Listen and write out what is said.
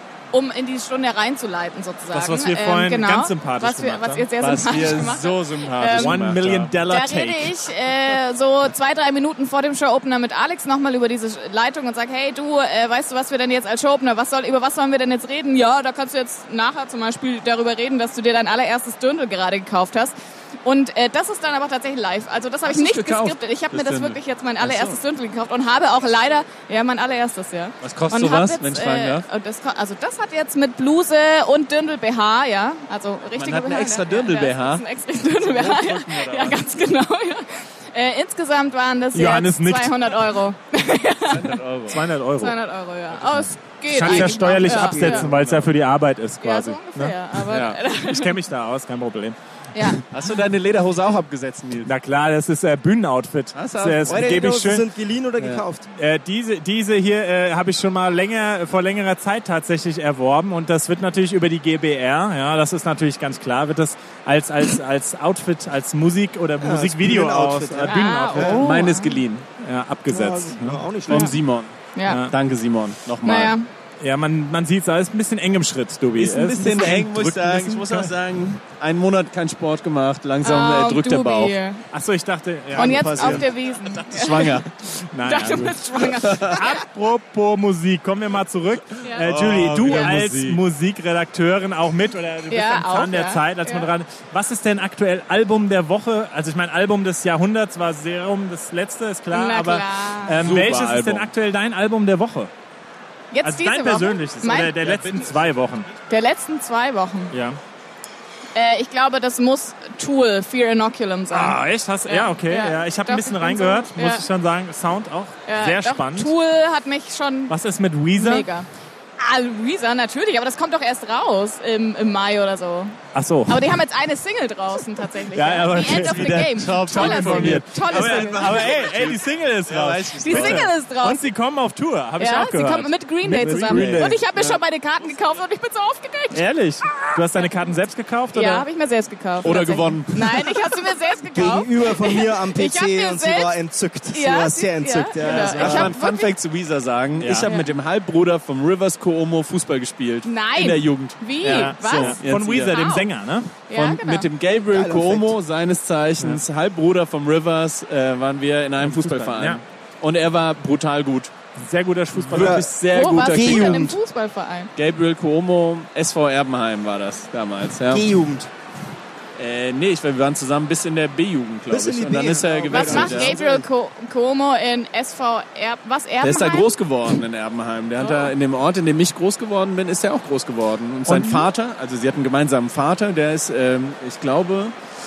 um in die Stunde reinzuleiten sozusagen. Das, was wir vorhin genau, ganz sympathisch was wir, gemacht Was ihr sehr Was sympathisch wir gemacht so sympathisch Ähm, One gemacht Million haben. Dollar da Take. rede ich äh, so zwei, drei Minuten vor dem Showopener mit Alex nochmal über diese Leitung und sage, hey du, äh, weißt du, was wir denn jetzt als Showopener, was soll, über was sollen wir denn jetzt reden? Ja, da kannst du jetzt nachher zum Beispiel darüber reden, dass du dir dein allererstes Dirndl gerade gekauft hast. Und äh, das ist dann aber tatsächlich live. Also das habe ich Hast du's nicht gekauft, geskriptet. Ich das habe mir das Dirndl? wirklich jetzt mein allererstes Dirndl gekauft und habe auch leider, ja, mein allererstes, ja. Was kostet Und hab sowas, jetzt, wenn ich fragen darf? und das, ko- also das hat jetzt mit Bluse und Dirndl BH, ja, also richtige hat einen BH, extra ja. Dirndl ja, das BH. ist ein extra Dirndl BH. Ja, ja ganz genau. Ja. Äh, insgesamt waren das Johannes Oh. jetzt nickt. 200 Euro. 200 Euro. 200 Euro, ja. Oh, es geht Kannst ja eigentlich steuerlich noch. ja, absetzen, weil es ja für die Arbeit ist Ja, ja quasi. so ungefähr. Ne? Aber Ja. ja. Ich kenne mich da aus, kein Problem. Hast du deine Lederhose auch abgesetzt, Nils? Na klar, das ist äh, Bühnenoutfit. Was? Also das das gebe Eure ich Lederhosen schön. sind geliehen oder gekauft? Äh, diese, diese hier äh, habe ich schon mal länger, vor längerer Zeit tatsächlich erworben und das wird natürlich über die GBR, ja, das ist natürlich ganz klar, wird das als, als, als Outfit, als Musik oder Musikvideo aus, Bühnenoutfit, äh, ja. Bühnenoutfit Ah, oh. Meines geliehen. ja, abgesetzt. Ja, Also auch nicht Vom schlecht. Simon. ja. Ja. Danke, Simon. Nochmal. Naja, Ja, man, man sieht es, ist ein bisschen eng im Schritt, Dubi. Ist ein Es bisschen eng, muss ich drückt ein sagen. bisschen. Ich muss auch sagen, einen Monat kein Sport gemacht, langsam äh, drückt der Oh, Dubi. Bauch. Ach so, ich dachte, ja, Ähm, Und jetzt passieren. auf der Wiesen. Schwanger. nein, also Ich dachte, ja, du gut. bist schwanger. Apropos Musik, kommen wir mal zurück. Ja. Äh, Julie, Oh, du wieder als Musik. Musikredakteurin auch mit oder du bist Ja, am Zahn auch, der ja. Zeit als Ja. Moderatorin. Was ist denn aktuell Album der Woche? Also ich meine, Album des Jahrhunderts war Serum das letzte, ist klar, Na aber klar. Ähm, Super welches ist denn Album. aktuell dein Album der Woche? Jetzt Also diese dein Woche. persönliches Mein, oder der letzten zwei Wochen. der letzten zwei Wochen. Ja. Äh, ich glaube, das muss Tool, Fear Inoculum sein. Ah, echt? Hast, ja, Ja, okay. Ja. ja. Ich habe Doch, ein bisschen ich bin reingehört, so- muss ja. ich schon sagen. Sound auch Ja, sehr Äh, doch, spannend. Tool hat mich schon Was ist mit Weezer? mega. Ah, Luisa, natürlich, aber das kommt doch erst raus im, im Mai oder so. Ach so. Aber die haben jetzt eine Single draußen tatsächlich. Ja, aber The End okay. of the Wieder Game. top Tolle Single. informiert. Tolle aber, Single. aber ey, ey, die Single ist raus. weiß ich Die Single ist Und draußen. sie kommen auf Tour, habe ich Ja, auch sie gehört. kommen mit Green Day zusammen. Green Day. Und ich habe mir schon meine Karten gekauft und ich bin so aufgeregt. Ehrlich? Du hast deine Karten selbst gekauft? Ja, Oder? habe ich mir selbst gekauft. Oder tatsächlich. gewonnen. Nein, ich habe sie mir selbst gekauft. Gegenüber von mir am Ich hab PC mir und sie selbst- war entzückt. Sie Ja, war sie- sehr ja, entzückct. Ja, also. genau. das war- Ich Ich kann hab einen Fun Fact zu Weezer sagen. Ja. Ich habe Ja. mit dem Halbbruder vom Rivers Cuomo Fußball gespielt. Nein. In der Jugend. Wie? Ja, Was? so. Jetzt Von wieder. Weezer, dem Wow. Sänger, ne? Ja, Von, genau. Mit dem Gabriel Geiler Cuomo, seines Zeichens, Halbbruder vom Rivers, äh, waren wir in einem Fußballverein. ja. Und er war brutal gut. Sehr guter Ja. Fußballer. Wirklich sehr Wo guter warst du Oh, denn Kicker. im Fußballverein? Gabriel Cuomo, SV Erbenheim war das damals. Ja. G-Jugend. Äh, nee, ich, wir waren zusammen bis in der B-Jugend, glaube Bis in ich. die Und dann B. ist er Was Was gewechselt. macht ja. Gabriel Co- Como in SV Erb... Was, Erbenheim? Der ist da groß geworden in Erbenheim. Der hat da in dem Ort, in dem ich groß geworden bin, ist er auch groß geworden. Und sein Vater, also sie hatten einen gemeinsamen Vater, der ist, ähm, ich glaube,